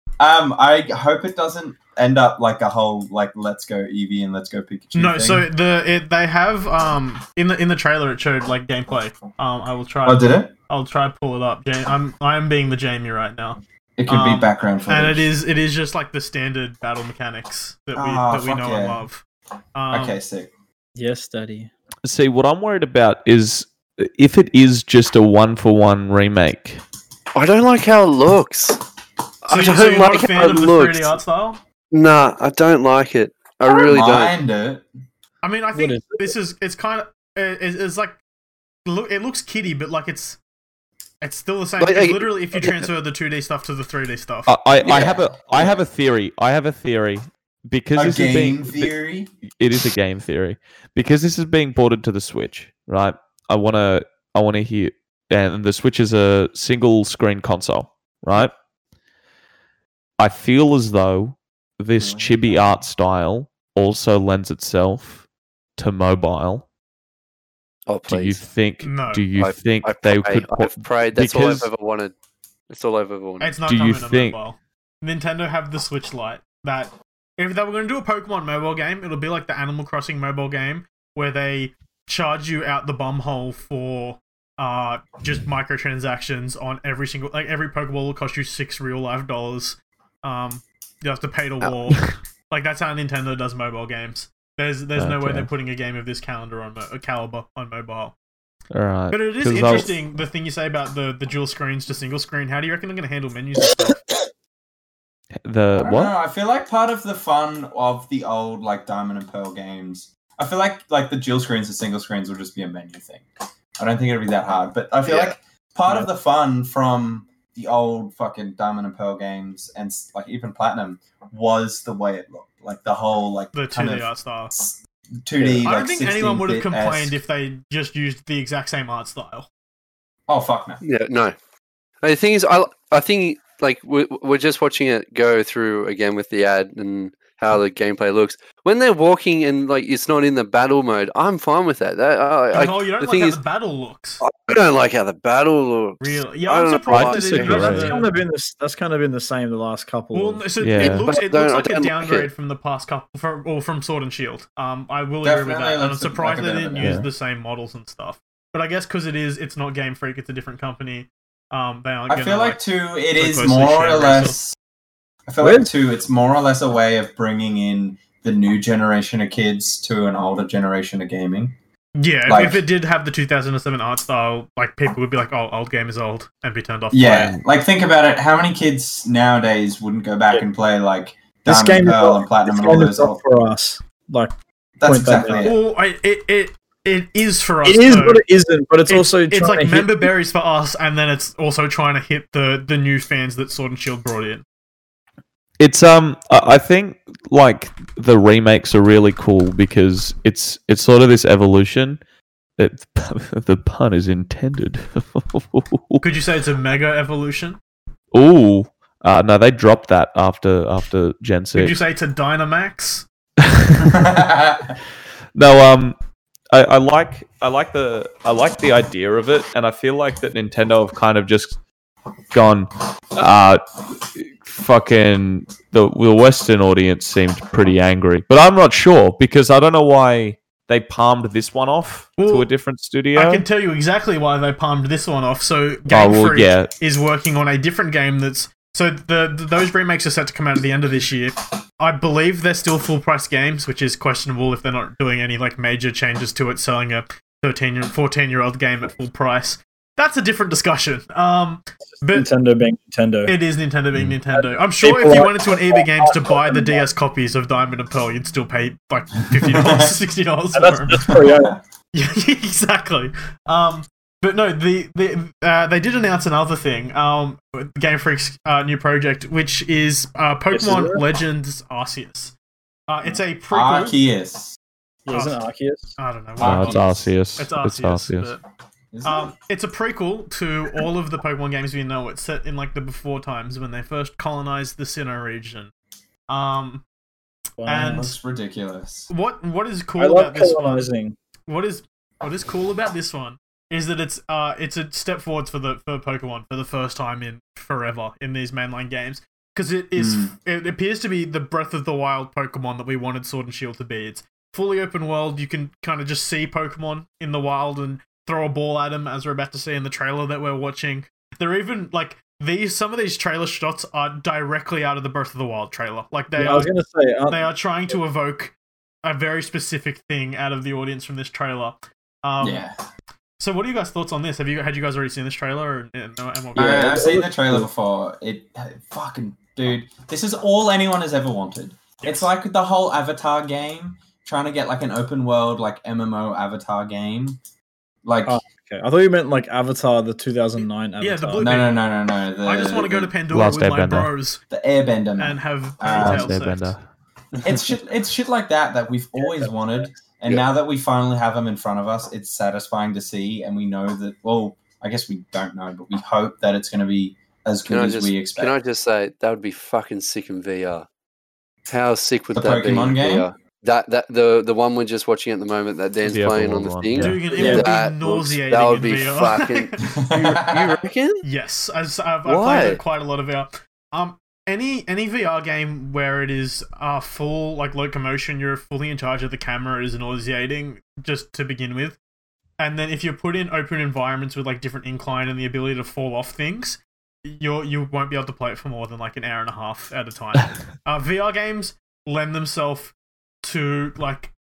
Um, I hope it doesn't end up like a whole like let's go Eevee and let's go Pikachu. No, thing. so the it, they have um in the in the trailer it showed like gameplay. Um, I will try. oh, did it? I'll try to pull it up. Ja- I'm I am being the Jamie right now, It could Um, be background footage. and it is it is just like the standard battle mechanics that we Ah, that we fuck know and yeah. love. Um, okay, sick. Yes, Daddy. See, what I'm worried about is uh, if it is just a one for one remake. I don't like how it looks. So, I you- don't so you're not a like fan how of it the looks. 3D art style? Nah, I don't like it. I really don't. mind it. I mean, I think is this is it's kind of it, it- it's like look it looks kitty, but like it's it's still the same. Like, It's I- literally, if you transfer the 2D stuff to the 3D stuff, I, I, I Yeah. have a I have a theory. I have a theory because A this is game being theory. it is a game theory because this is being ported to the Switch, right? I want to I want to hear and the Switch is a single screen console, right? I feel as though this chibi art style also lends itself to mobile. Oh Do you please. think No. do you think I've they prayed. could po- I've prayed. That's all I've because- ever wanted. That's all I've ever wanted. It's not Do coming you to think- mobile. Nintendo have the Switch Lite that if they were going to do a Pokemon mobile game, it'll be like the Animal Crossing mobile game where they charge you out the bum hole for uh just microtransactions on every single like every Pokeball will cost you six real life dollars. Um, you have to pay to Oh. Ow. walk. like that's how Nintendo does mobile games. There's there's no way Okay. they're putting a game of this calendar on mo- a caliber on mobile. All right. But it is Uh, 'cause I'll- interesting the thing you say about the the dual screens to single screen. How do you reckon they're going to handle menus? and stuff? The Uh, I don't what? know. I feel like part of the fun of the old like Diamond and Pearl games. I feel like like the dual screens and single screens will just be a menu thing. I don't think it'll be that hard, but I feel Yeah. like part of the fun from the old fucking Diamond and Pearl games and s- like even Platinum was the way it looked, like the whole like the kind 2D of art style. s- 2D. I like, don't think anyone would have 16-bit-esque. complained if they just used the exact same art style. Oh fuck no! Yeah, no. The thing is, I I think like we're, we're just watching it go through again with the ad and how the gameplay looks. When they're walking and like it's not in the battle mode, I'm fine with that. That I, I, oh, you don't the like thing how is- the battle looks. I don't like how the battle looks. Really? Yeah, I I'm don't know. I surprised that it disagree. That's Yeah. kind didn't. of been the, that's kind of been the same the last couple. Well, of- no, so Yeah. it looks But it don't- looks I like a don't like downgrade it. from the past couple, from, or from Sword and Shield. Um, I will agree with Definitely that, and I'm looks surprised like a they bit of didn't a- use Yeah. the same models and stuff. But I guess because it is, it's not Game Freak; it's a different company. Um, they aren't. I gonna, feel like two, it look is closely more shared or or less. I feel Weird. like two, it's more or less a way of bringing in the new generation of kids to an older generation of gaming. yeah. like- if it did have the 2007 art style, like people would be like, "Oh, old game is old," and be turned off. by it. Yeah, like think about it. How many kids nowadays wouldn't go back and play like this Diamond game is Pearl not, and Platinum this and all game is those? not Old, for us. Like that's point that exactly out. it. Well, I, it it it is for us. it is, though. but it isn't. But it's, also it's trying like to hit- member berries for us, and then it's also trying to hit the the new fans that Sword and Shield brought in. It's um, I I think like the remakes are really cool because it's it's sort of this evolution. It, the pun is intended. Could you say it's a mega evolution? Ooh, uh, no, they dropped that after after Gen Could you six. say it's a Dynamax? no, um, I, I like I like the I like the idea of it, and I feel like that Nintendo have kind of just gone, uh, fucking the the Western audience seemed pretty angry, but I'm not sure because I don't know why they palmed this one off to Well, a different studio. I can tell you exactly why they palmed this one off. So oh Game well, Freak yeah, is working on a different game that's so the, the those remakes are set to come out at the end of this year. I believe they're still full price games, which is questionable if they're not doing any like major changes to it, selling a 13 year 14 year old game at full price. That's a different discussion. Um, but Nintendo being Nintendo. It is Nintendo being Nintendo. I'm sure People if you are- went into an eBay Games to buy the DS copies of Diamond and Pearl, you'd still pay like fifty dollars, sixty dollars for And that's, them. that's pretty open. Yeah, exactly. Um, but no, the the uh, they did announce another thing. Um, Game Freak's uh, new project, which is uh, Pokemon Yes, Legends Arceus. Uh, it's a prequel. Arceus. Yeah, isn't it Arceus? I don't know. Ah, no, Why it's Arceus. it's Arceus. It's Arceus. Arceus. but- Isn't Um, it? it's a prequel to all of the Pokemon games we know. It's set in like the before times when they first colonized the Sinnoh region. Um, That and- looks ridiculous. what what is cool I about love this one? colonizing. What is what is cool about this one is that it's uh it's a step forwards for the for Pokemon for the first time in forever in these mainline games because it is Hmm. it appears to be the Breath of the Wild Pokemon that we wanted Sword and Shield to be. It's fully open world. You can kind of just see Pokemon in the wild and throw a ball at them, as we're about to see in the trailer that we're watching. They're even like these. Some of these trailer shots are directly out of the Breath of the Wild trailer. Like they Yeah, I are was gonna say, Uh, uh, aren't- they are trying to evoke a very specific thing out of the audience from this trailer. Um, yeah. So, what are you guys' thoughts on this? Have you had you guys already seen this trailer? Or, uh, and, and what- I- Yeah. I've seen the trailer before. It fucking dude, this is all anyone has ever wanted. It's like the whole Avatar game, trying to get like an open world like MMO Avatar game. Like Oh, okay. I thought you meant like Avatar, the 2009 Avatar. Yeah, the blue- no, no, no, no, no. The, I just want to go to the, Pandora Last with my Airbender. bros the Airbender. and Man. have Ah, Uh, fairy Last tale sex. Airbender. it's shit. It's shit like that that we've always wanted, and Yeah. now that we finally have them in front of us, it's satisfying to see, and we know that. Well, I guess we don't know, but we hope that it's going to be as Can good I as just- we Can I expect. just say that would be fucking sick in VR? How sick would The that be? in Pokemon game? VR? That that the the one we're just watching at the moment that Dan's The playing Everworld on the one, thing. yeah. Doing it, Yeah. it would That be looks- nauseating. that would in be VR. fucking- You reckon? Yes, I've, I've, I've Why? played quite a lot of VR. Um, any any VR game where it is uh full like locomotion, you're fully in charge of the camera is nauseating just to begin with, and then if you're put in open environments with like different incline and the ability to fall off things, you're you won't be able to play it for more than like an hour and a half at a time. uh, VR games lend themselves to like